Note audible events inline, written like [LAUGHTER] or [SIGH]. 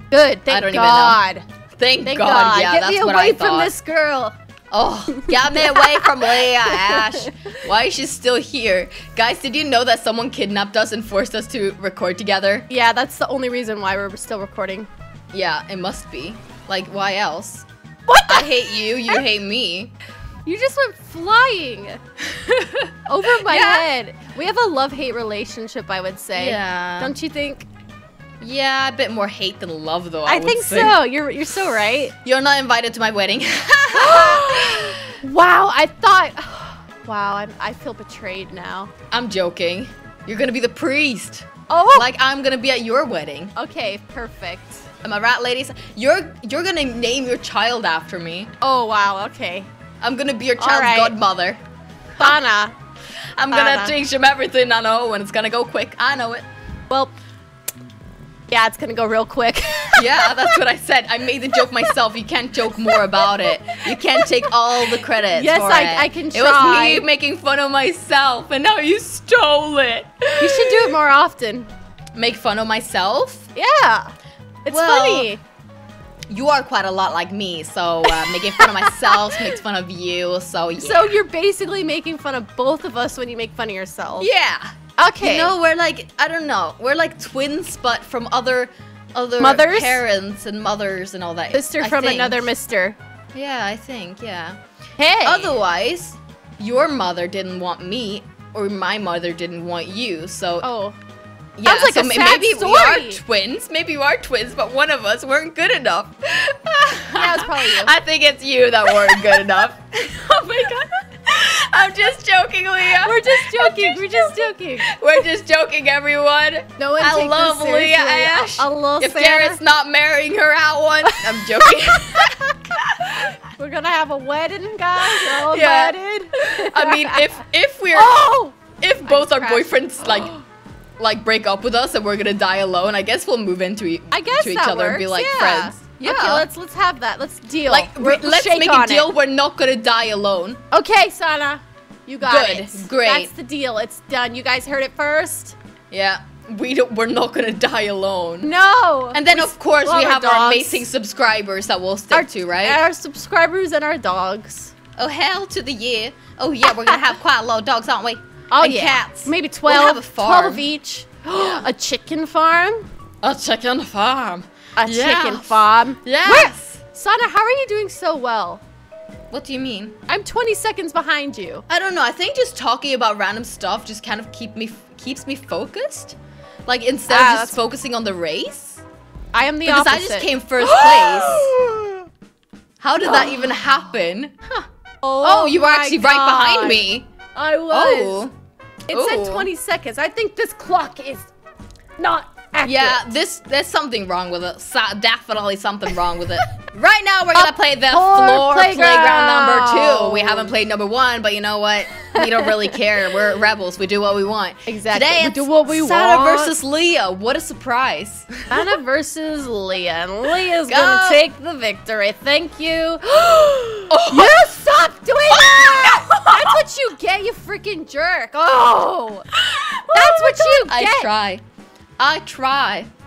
Good. Thank don't even know. God. thank, Thank God. God. Yeah, Get that's me what away I from this girl. Oh, get me [LAUGHS] away from Leah, Ashe. Why is she still here? Guys, did you know that someone kidnapped us and forced us to record together? Yeah, that's the only reason why we're still recording. Yeah, it must be. Like, why else? What I hate you, you hate me. You just went flying [LAUGHS] over my Yeah. head. We have a love-hate relationship, I would say. Yeah. Don't you think? Yeah, a bit more hate than love, though. I, I, think say. so. You're you're so right. [LAUGHS] You're not invited to my wedding. [GASPS] Wow, I thought. [SIGHS] Wow, I'm, I feel betrayed now. I'm joking. You're gonna be the priest. Oh, Like I'm gonna be at your wedding. okay, perfect. Am I right, ladies? You're you're gonna name your child after me. Oh wow, okay. I'm gonna be your child's right. godmother. Bana. I'm gonna Anna. teach him everything I know, and it's gonna go quick. I know it. Well, yeah, it's gonna go real quick. [LAUGHS] Yeah, that's what I said. I made the joke myself. You can't joke more about it. You can't take all the credit. Yes, I- it. I can try. It was me making fun of myself, and now you stole it. you should do it more often. Make fun of myself? Yeah, it's Well, funny. You are quite a lot like me, so uh, making fun of myself [LAUGHS] makes fun of you. So yeah. So you're basically making fun of both of us when you make fun of yourself. yeah. Okay. You know, we're like I don't know, we're like twins, but from other other Mothers? parents and mothers and all that. Mister I from think. another Mister. Yeah, I think yeah. Hey. Otherwise, your mother didn't want me, or my mother didn't want you. So oh. Yeah, sounds like so a sad maybe we are twins. Maybe we are twins, but one of us weren't good enough. [LAUGHS] Yeah, it's probably you. I think it's you that weren't good enough. [LAUGHS] oh my god. [LAUGHS] I'm just joking, Leah. We're just joking. We're just joking. We're just joking, everyone. No one I take love this Leah. Ashe. A little if Santa. Garrett's not marrying her at one, I'm joking. We're gonna have a wedding, guys. We're all Yeah. wedded. I mean, if if we're oh, if both our crashed. boyfriends like [GASPS] [GASPS] [GASPS] like break up with us and we're gonna die alone, I guess we'll move into e- I guess to each other and be like yeah. friends. Yeah. Okay, let's let's have that. Let's deal. like We're- we- let's make a deal. it. We're not gonna die alone. Okay, Sanna. You got Good, it. great. That's the deal. It's done. You guys heard it first. Yeah. We don't. We're not gonna die alone. No. And then We of course we have our dogs. amazing subscribers that we'll stick Our- to, right? Our subscribers and our dogs. oh hell to the year. Oh yeah, we're gonna have quite a lot of dogs, aren't we? Oh and yeah. cats. Maybe We'll 12. have a farm. 12 each. [GASPS] a chicken farm. A chicken farm. A chicken farm. Yes. Sanna, how are you doing so well? What do you mean? I'm 20 seconds behind you. I don't know. I think just talking about random stuff just kind of keep me keeps me focused. Like instead Ah, of just focusing on the race, I am the because opposite. I just came [GASPS] first place. How did that even happen? Huh. Oh, you were my actually right behind me. I was. Oh. It Ooh. said 20 seconds. I think this clock is not accurate. Yeah, this there's something wrong with it. So, definitely something wrong with it. [LAUGHS] Right now we're gonna play the floor floor playground. number two. We haven't played number one, but you know what? We don't really [LAUGHS] care. We're rebels. We do what we want. Exactly. Today We it's do what we want. versus Leah. What a surprise! Anna [LAUGHS] versus Leah, and Leah's Go. gonna take the victory. Thank you. [GASPS] [GASPS] Oh. You stop doing ah! that! That's what you get, you freaking jerk. Oh, that's what you get. I try. I try.